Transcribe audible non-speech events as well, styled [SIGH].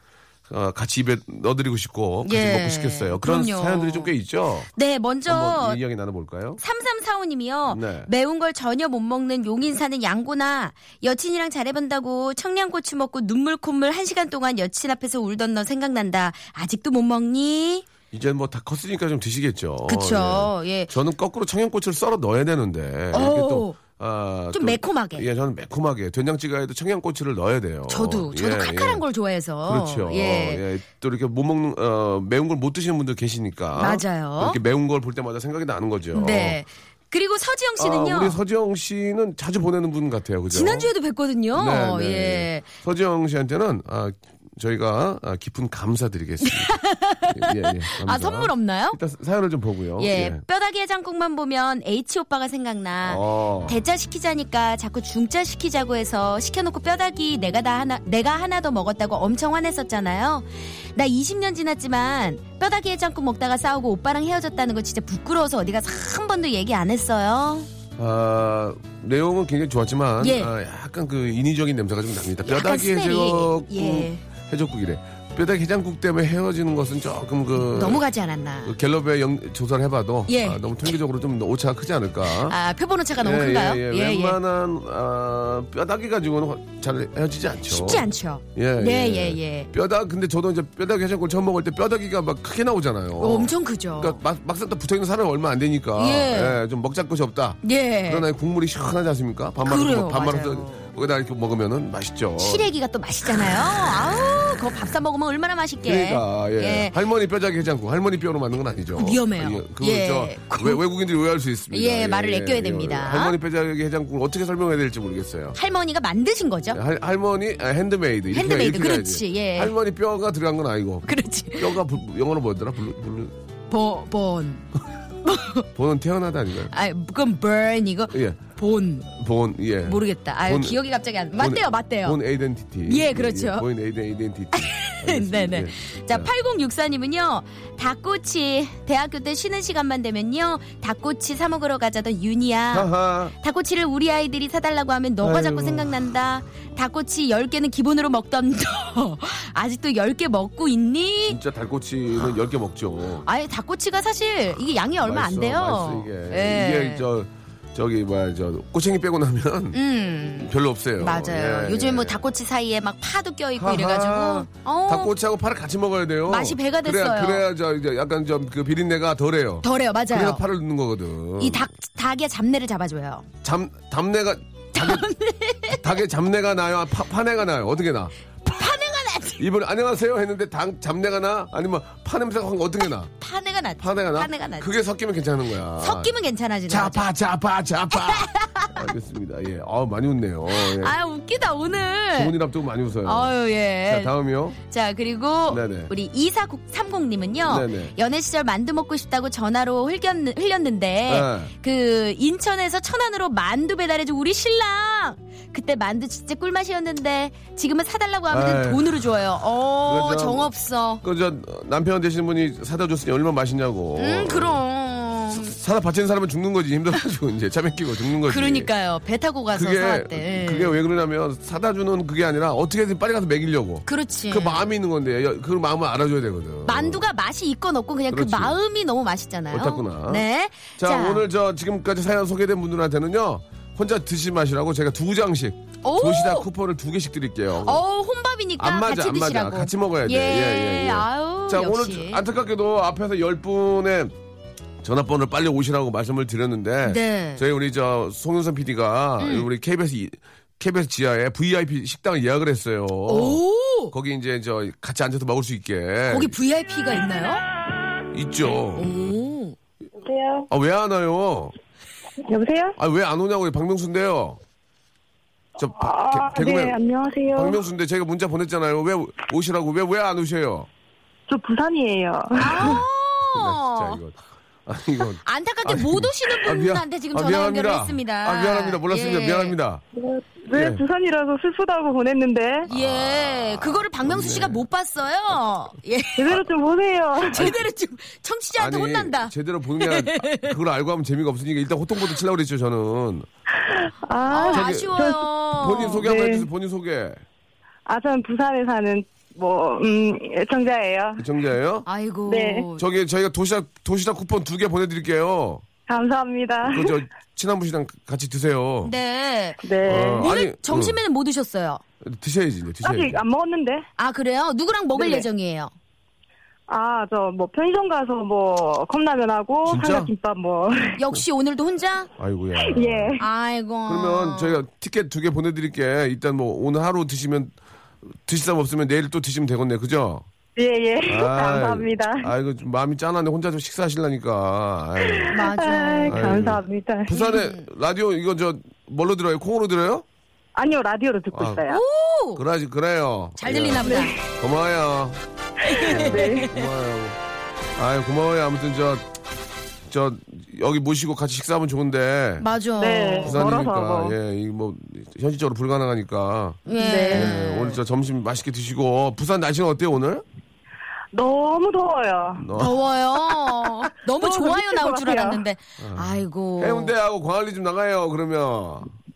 어, 같이 입에 넣어드리고 싶고 같이 예. 먹고 싶겠어요. 그런 그럼요. 사연들이 좀 꽤 있죠. 네, 먼저 한번 예. 이 이야기 나눠볼까요? 3345님이요. 네. 매운 걸 전혀 못 먹는 용인 사는 양고나 여친이랑 잘해본다고 청양고추 먹고 눈물 콧물 한 시간 동안 여친 앞에서 울던 너 생각난다. 아직도 못 먹니? 이제 뭐 다 컸으니까 좀 드시겠죠. 그쵸. 예. 예. 저는 거꾸로 청양고추를 썰어 넣어야 되는데 이렇게 오. 또, 아, 좀 또- 매콤하게. 예, 저는 매콤하게 된장찌개에도 청양고추를 넣어야 돼요. 저도 저도 예, 칼칼한 예. 걸 좋아해서. 그렇죠. 예. 예, 또 이렇게 못 먹는 어, 매운 걸 못 드시는 분들 계시니까 맞아요. 이렇게 매운 걸 볼 때마다 생각이 나는 거죠. 네. 그리고 서지영 씨는요. 어. 아, 우리 서지영 씨는 자주 보내는 분 같아요. 그죠? 지난주에도 뵀거든요. 네, 네. 예. 서지영 씨한테는 아, 저희가 아, 깊은 [LAUGHS] 감사드리겠습니다. 예, 예, 감사. 아, 선물 없나요? 일단 사연을 좀 보고요. 예, 뼈다귀 해장국만 보면 H 오빠가 생각나. 어. 아, 대짜 시키자니까 자꾸 중짜 시키자고 해서 시켜놓고 뼈다귀 내가 다 하나 내가 하나 더 먹었다고 엄청 화냈었잖아요. 나 20년 지났지만 뼈다귀 해장국 먹다가 싸우고 오빠랑 헤어졌다는 거 진짜 부끄러워서 어디 가서 한 번도 얘기 안 했어요. 아, 내용은 굉장히 좋았지만 예. 아, 약간 그 인위적인 냄새가 좀 납니다. 약간 뼈다귀 스멜이, 해장국 예. 해장국이래. 뼈다귀 해장국 때문에 헤어지는 것은 조금 그 너무 가지 않았나? 그 갤럽에 영- 조사를 해봐도 예. 아, 너무 통계적으로 좀 오차가 크지 않을까. 아 표본 오차가 너무 예, 큰가요? 예, 예. 웬만한 아, 뼈다귀 가지고는 잘 헤어지지 않죠. 쉽지 않죠. 예, 네, 예. 예, 예. 뼈다 근데 저도 이제 뼈다귀 해장국 처음 먹을 때 뼈다귀가 막 크게 나오잖아요. 어, 엄청 크죠. 그러니까 막, 막상 딱 붙어있는 사람이 얼마 안 되니까 예. 예, 좀 먹자 것이 없다. 예. 그러나 국물이 시원하지 않습니까? 그래요, 반말로 맞아요. 반말로 거기다 이렇게 먹으면은 맛있죠. 시래기가 또 맛있잖아요. 아우, 그거 밥 싸 먹으면 얼마나 맛있게. 그러니까 예. 할머니 뼈자기 해장국 할머니 뼈로 만든 건 아니죠. 위험해요. 그거 예. 저 외, 외국인들이 오해할 수 있습니다. 예, 말을 아껴야 됩니다. 할머니 뼈자기 해장국을 어떻게 설명해야 될지 모르겠어요. 할머니가 만드신 거죠? 할, 할머니 아, 핸드메이드 이렇게 핸드메이드, 이렇게 그렇지, 해야지. 예. 할머니 뼈가 들어간 건 아니고 그렇지. 뼈가 부- 영어로 뭐였더라? 블루, 블루, 보, 본. 보는 태어나다 아닌가요? 아, 그건 burn 이거 예. 본 본 예. 모르겠다. 아, 본- 기억이 갑자기 안. 맞대요, 본- 맞대요. 본 에이덴티티. 예, 그렇죠. 본 에이덴 에이덴티티. 알겠습니다. [LAUGHS] 네네. 예. 자, 8064님은요, 닭꼬치. 대학교 때 쉬는 시간만 되면요, 닭꼬치 사먹으러 가자던 윤이야. 하하. 닭꼬치를 우리 아이들이 사달라고 하면 너가 아. 자꾸 아이고. 생각난다. 닭꼬치 10개는 기본으로 먹던 너. [LAUGHS] 아직도 10개 먹고 있니? 진짜 달꼬치는 10개 먹죠. 아예 닭꼬치가 사실 이게 양이 아, 얼마 안 맛있어, 돼요. 맛있어, 이게. 예. 이게 저 저기 뭐야 저 꼬챙이 빼고 나면 음. 별로 없어요. 맞아요. 예, 요즘에 뭐 예. 닭꼬치 사이에 막 파도 껴있고 하하. 이래가지고. 어, 닭꼬치하고 파를 같이 먹어야 돼요. 맛이 배가 됐어요. 그래야, 그래야 저 이제 약간 좀 그 비린내가 덜해요. 덜해요. 그래서 맞아요. 파를 넣는 거거든. 이 닭, 닭의 잡내를 잡아줘요. 잠 담내가 닭의, 닭의 잡내가 나요. 파, 파내가 나요. 어떻게 나? 파내가 나지. 이번 안녕하세요 했는데 닭 잡내가 나? 아니면 파 냄새가 확 어떻게 나? 파내가 나지. 파내가 그 아. 나? 파내가 나지. 그게 섞이면 괜찮은 거야. 섞이면 괜찮아지는 거죠. [LAUGHS] 자파 자파 자파. 알겠습니다. 예. 아 많이 웃네요. 예. 아 웃기다 오늘. 부모님 앞두고 많이 웃어요. 아유 예. 자, 다음이요. 자 그리고 네네. 우리 2430님은요 네네. 연애 시절 만두 먹고 싶다고 전화로 흘겼, 흘렸는데 네. 그 인천에서 천안으로 만두 배달해줘 우리 신랑 그때 만두 진짜 꿀맛이었는데 지금은 사달라고 하면 아유. 돈으로 줘요 어 그거 좀- 정없어 그저 남편 되시는 분이 사다 줬으니 얼마나 맛있냐고. 음 그럼 사다 바친 사람은 죽는 거지 힘들어가지고 [LAUGHS] 이제 차에 끼고 죽는 거지. 그러니까요 배 타고 가서 예. 그게 사왔대 그게 왜 그러냐면 사다 주는 그게 아니라 어떻게든 빨리 가서 먹이려고. 그렇지 예. 그 마음이 있는 건데 여- 그 마음을 알아줘야 되거든. 만두가 맛이 있건 없건 그냥 그 그렇지. 마음이 너무 맛있잖아요 옳았구나. 네 자, 오늘 저 지금까지 사연 소개된 분들한테는요 혼자 드시 마시라고 제가 두 장씩 오! 도시락 쿠폰을 두 개씩 드릴게요. 어 혼밥이니까 안 맞아, 같이 안 맞아. 드시라고. 같이 먹어야 돼. 예, 예, 예, 예. 아우 자 역시. 오늘 안타깝게도 앞에서 열 분의 전화번호를 빨리 오시라고 말씀을 드렸는데 네. 음. 저희 우리 저 송윤선 PD가 우리 KBS 이- KBS 지하에 VIP 식당을 예약을 했어요. 오 거기 이제 저 같이 앉아서 먹을 수 있게 거기 네. 음. VIP가 있나요? 있죠. 오 여보세요? 아 왜 안 와요? 여보세요? 아 왜 안 오냐고요? 박명수인데요. 저 바- 아, 개, 네, 개그맨 안녕하세요. 박명수인데 제가 문자 보냈잖아요. 왜 오시라고 왜 왜 안 오셔요? 저 부산이에요. 어. 나 진짜 이거 아니 이거 안타깝게 아니, 못 오시는 아, 미안- 분한테 지금 아, 전화 미안합니다. 연결을 했습니다. 아, 미안합니다. 몰랐습니다. 예. 미안합니다. 왜 예. 부산이라서 슬프다고 보냈는데? 아, 예, 그거를 박명수 네. 씨가 못 봤어요. 예, 제대로 좀 보세요. 제대로 지금 청취자한테 혼난다. 제대로 보는 게 아니라 그걸 알고 하면 재미가 없으니까 일단 호통부터 치려고 그랬죠, 저는. 아, 아, 아쉬워요. 본인 소개 한번 네. 해주세요, 본인 소개. 아, 전 부산에 사는, 뭐, 음, 애청자예요. 정자예요? 아이고. 뭐. 네. 저기 저희가 도시락, 도시락 쿠폰 두 개 보내드릴게요. 감사합니다. 그 저 친한 분이랑 같이 드세요. 네. 네. 어, 오늘 아니, 점심에는 못 오셨어요. 어, 드셔야지, 이제 드셔야지. 아직 안 먹었는데? 아, 그래요? 누구랑 먹을 네네. 예정이에요? 아, 저, 뭐, 편의점 가서 뭐, 컵라면하고, 진짜? 삼각김밥 뭐. [LAUGHS] 역시 오늘도 혼자? 아이고야. 예. 아이고. 그러면 저희가 티켓 두 개 보내드릴게. 일단 뭐 오늘 하루 드시면 드실 사람 없으면 내일 또 드시면 되겠네, 그죠? 예, 예. 아이, 감사합니다. 아이고 좀 마음이 짠하네 혼자 좀 식사하시려니까. 아이고. 아, 맞아. 감사합니다. 부산에 음. 라디오 이거 저 뭘로 들어요? 콩으로 들어요? 아니요, 라디오로 듣고 아. 있어요. 오! 그래야지 그래요. 잘 들리나 보다. 예, 고마워요. 네. 고마워요. 아유 고마워요. 아무튼 저 저 여기 모시고 같이 식사하면 좋은데 맞아. 네. 멀어서 부산이니까 뭐. 예이뭐 현실적으로 불가능하니까 예. 네. 예, 오늘 저 점심 맛있게 드시고 부산 날씨는 어때요 오늘? 너무 더워요. 너 더워요. 너무 너무 좋아요 미칠 나올 것 줄 같아요. 알았는데. 어. 아이고. 네, 해운대하고 광안리 좀 나가요 그러면.